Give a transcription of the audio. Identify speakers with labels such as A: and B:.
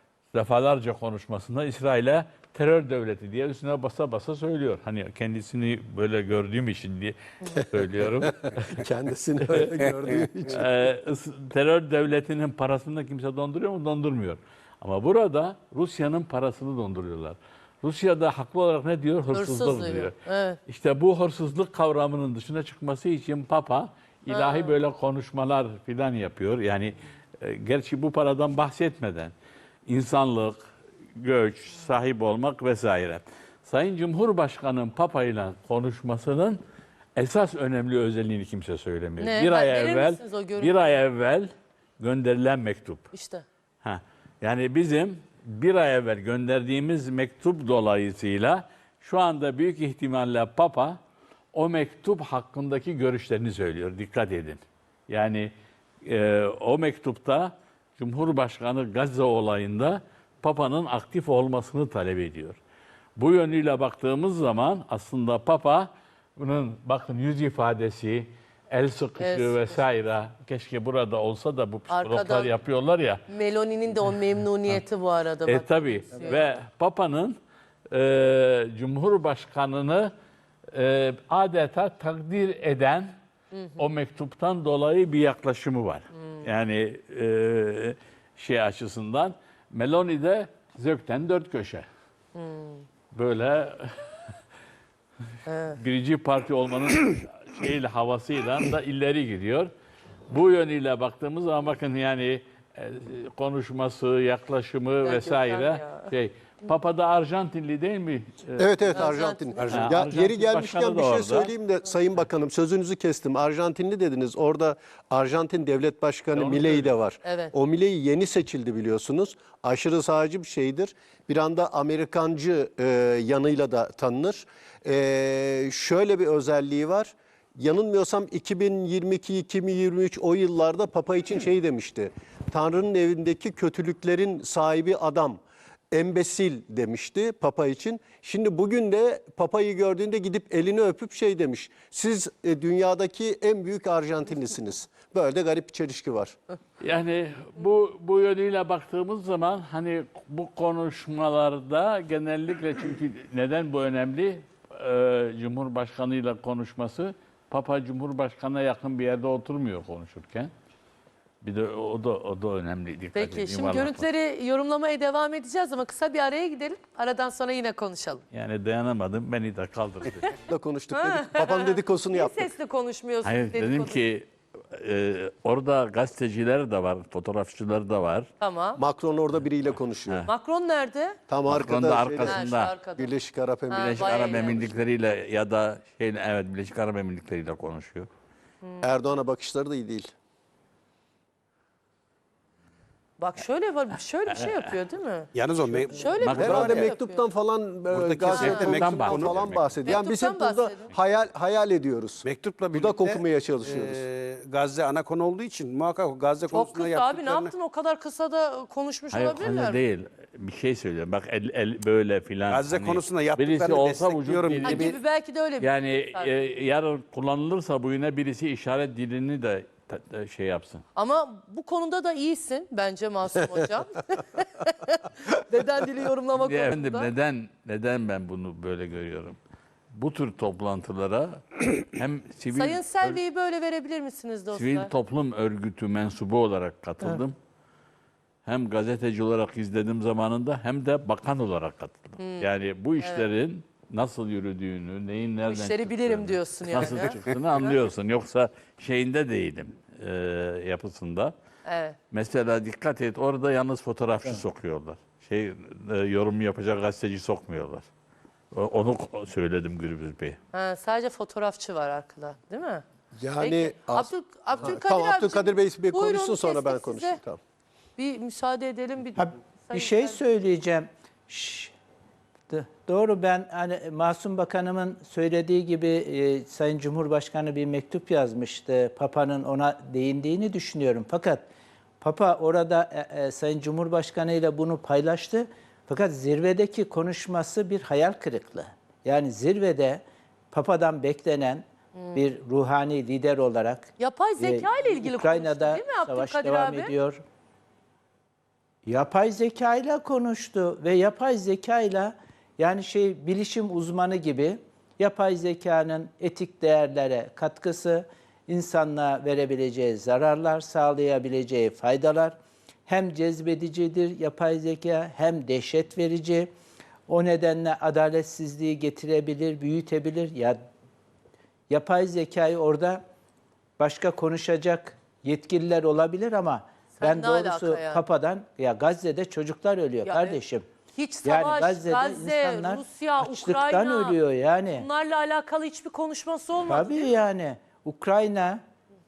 A: defalarca konuşmasında İsrail'e terör devleti diye üstüne basa basa söylüyor. Hani kendisini böyle gördüğüm için diye söylüyorum.
B: Kendisini öyle gördüğü için.
A: Ee, terör devletinin parasını da kimse donduruyor mu? Dondurmuyor. Ama burada Rusya'nın parasını donduruyorlar. Rusya'da haklı olarak ne diyor? Hırsızlık
C: Hırsız diyor. Evet.
A: İşte bu hırsızlık kavramının dışına çıkması için Papa ilahi böyle konuşmalar filan yapıyor. Yani e, gerçi bu paradan bahsetmeden insanlık, göç, sahip olmak vesaire. Sayın Cumhurbaşkanı'nın Papa ile konuşmasının esas önemli özelliğini kimse söylemiyor.
C: Ne?
A: Bir ay
C: Verir
A: evvel bir ay evvel gönderilen mektup.
C: İşte.
A: Ha, yani bizim bir ay evvel gönderdiğimiz mektup dolayısıyla şu anda büyük ihtimalle Papa o mektup hakkındaki görüşlerini söylüyor. Dikkat edin. Yani e, o mektupta Cumhurbaşkanı Gazze olayında Papa'nın aktif olmasını talep ediyor. Bu yönüyle baktığımız zaman aslında Papa bunun bakın yüz ifadesi, el sıkışı
C: El sıkışı.
A: vesaire keşke burada olsa da bu psikologlar yapıyorlar ya.
C: Meloni'nin de o memnuniyeti bu arada.
A: E tabi ve Papa'nın e, Cumhurbaşkanını e, adeta takdir eden o mektuptan dolayı bir yaklaşımı var. Yani e, şey açısından Meloni de zevkten dört köşe. Böyle birinci parti olmanın şeyle havasıyla da ileri gidiyor. Bu yönüyle baktığımız zaman bakın yani e, konuşması, yaklaşımı vesaire
C: Gökhan ya.
A: şey Papa da Arjantinli değil mi? E,
B: Evet evet
C: Arjantin.
B: Arjantin. Ya
A: Arjantin
B: yeri gelmişken
A: başkanı
B: bir şey
A: orada.
B: söyleyeyim de Sayın Bakanım sözünüzü kestim. Arjantinli dediniz. Orada Arjantin Devlet Başkanı Milei de var.
C: Evet.
B: O Milei yeni seçildi biliyorsunuz. Aşırı sağcı bir şeydir. Bir anda Amerikancı e, yanıyla da tanınır. E, şöyle bir özelliği var. Yanılmıyorsam 2022-2023 o yıllarda Papa için şey demişti. Tanrı'nın evindeki kötülüklerin sahibi adam embesil demişti Papa için. Şimdi bugün de Papa'yı gördüğünde gidip elini öpüp şey demiş. Siz e, dünyadaki en büyük Arjantinlisiniz. Böyle de garip bir çelişki var.
A: Yani bu bu yönüyle baktığımız zaman hani bu konuşmalarda genellikle çünkü neden bu önemli? Ee, Cumhurbaşkanıyla konuşması Papa Cumhurbaşkanına yakın bir yerde oturmuyor konuşurken. Bir de o da o da önemli dikkat
C: Peki
A: edin,
C: şimdi
A: yuvarlak bak.
C: görüntüleri yorumlamaya devam edeceğiz ama kısa bir araya gidelim. Aradan sonra yine konuşalım.
A: Yani dayanamadım beni de kaldırdı.
B: Da konuştuk dedik. Papanın dedikodusunu
C: Niye
B: yaptık.
C: sesli konuşmuyorsunuz?
A: Hayır dedim
C: dedikodu?
A: ki e, orada gazeteciler de var, fotoğrafçılar da var.
C: Tamam.
B: Macron orada biriyle konuşuyor.
C: Macron nerede?
B: Tam
A: Macron da
B: arkada şeyde,
C: Ha, şu
A: arkasında.
C: arkada.
B: Birleşik Arap Emirlikleri.
A: Birleşik
C: bayağı
A: Arap. Emirlikleri'yle ya da şey evet Birleşik Arap Emirlikleri'yle konuşuyor.
B: Erdoğan'a bakışları da iyi değil.
C: Bak şöyle var, şöyle bir şey yapıyor değil mi?
D: Yalnız o me-
C: Şöyle
A: Bak,
B: Herhalde
C: şey
B: mektuptan falan e,
D: Buradaki
B: Gaziantep
D: kesinlikle
B: mektuptan
A: mektuptan
B: falan bahsediyor. Yani biz hep
C: Mektuptan
B: burada hayal hayal ediyoruz.
D: mektupla
B: Dudak
D: birlikte
B: okumaya çalışıyoruz.
D: e, Gazze ana konu olduğu için muhakkak o Gazze
C: Çok
D: konusunda
C: kısa abi ne
D: yaptıklarını-
C: yaptın o kadar kısa da konuşmuş
A: Hayır
C: olabilirler.
A: konu
C: mi?
A: değil. Bir şey söylüyorum. Bak el, el böyle filan.
D: Gazze
A: hani
D: konusunda
A: birisi
D: yaptıklarını
A: olsa vücut
D: destekliyorum
A: dili-
C: Ha,
D: gibi.
C: belki de öyle bir
A: Yani
C: Tabii.
A: e, yarın kullanılırsa bu yine birisi işaret dilini de ta- şey yapsın.
C: Ama bu konuda da iyisin bence Masum Hocam. Beden dili yorumlama
A: Ya Efendim
C: konusunda.
A: neden neden ben bunu böyle görüyorum? Bu tür toplantılara hem sivil
C: Sayın Selvi'yi böyle verebilir misiniz dostlar?
A: sivil toplum örgütü mensubu olarak katıldım. Hem gazeteci olarak izledim zamanında hem de bakan olarak katıldım.
C: Hmm.
A: Yani bu işlerin nasıl yürüdüğünü, neyin nereden
C: işleri bilirim
A: çıktığını,
C: diyorsun yani,
A: Nasıl çıktığını anlıyorsun. Yoksa şeyinde değilim e, yapısında.
C: Evet.
A: Mesela dikkat et orada yalnız fotoğrafçı sokuyorlar. Şey e, yorum yapacak gazeteci sokmuyorlar. O- Onu söyledim Gürbüz Bey.
C: Ha, sadece fotoğrafçı var arkada değil mi?
B: Yani
C: Peki. Abdül, Abdülkadir
B: tamam Abdülkadir Bey bir
C: buyurun,
B: konuşsun sonra ben konuşayım. Tamam.
C: Bir müsaade edelim. Bir,
E: Ha, bir şey söyleyeceğim. Şş, Doğru ben hani Masum Bakanımın söylediği gibi e, Sayın Cumhurbaşkanı bir mektup yazmıştı. Papa'nın ona değindiğini düşünüyorum. Fakat Papa orada e, e, Sayın Cumhurbaşkanı ile bunu paylaştı. Fakat zirvedeki konuşması bir hayal kırıklığı. Yani zirvede Papa'dan beklenen bir ruhani lider olarak
C: Yapay
E: e,
C: zeka ile ilgili
E: Ukrayna'da
C: konuştu değil mi
E: savaş devam
C: abi?
E: ediyor. Yapay zeka ile konuştu ve yapay zeka ile yani şey bilişim uzmanı gibi yapay zekanın etik değerlere katkısı, insanlığa verebileceği zararlar, sağlayabileceği faydalar hem cezbedicidir yapay zeka hem dehşet verici. O nedenle adaletsizliği getirebilir, büyütebilir. Ya yapay zekayı orada başka konuşacak yetkililer olabilir ama
C: Sen
E: ben doğrusu
C: alaka ya?
E: Papadan ya Gazze'de çocuklar ölüyor
C: Ya
E: kardeşim.
C: Hiç savaş,
E: Gazze'de
C: Gazze,
E: insanlar
C: Rusya,
E: açlıktan
C: Ukrayna.
E: ölüyor yani.
C: Bunlarla alakalı hiçbir konuşması olmadı.
E: Tabii yani Ukrayna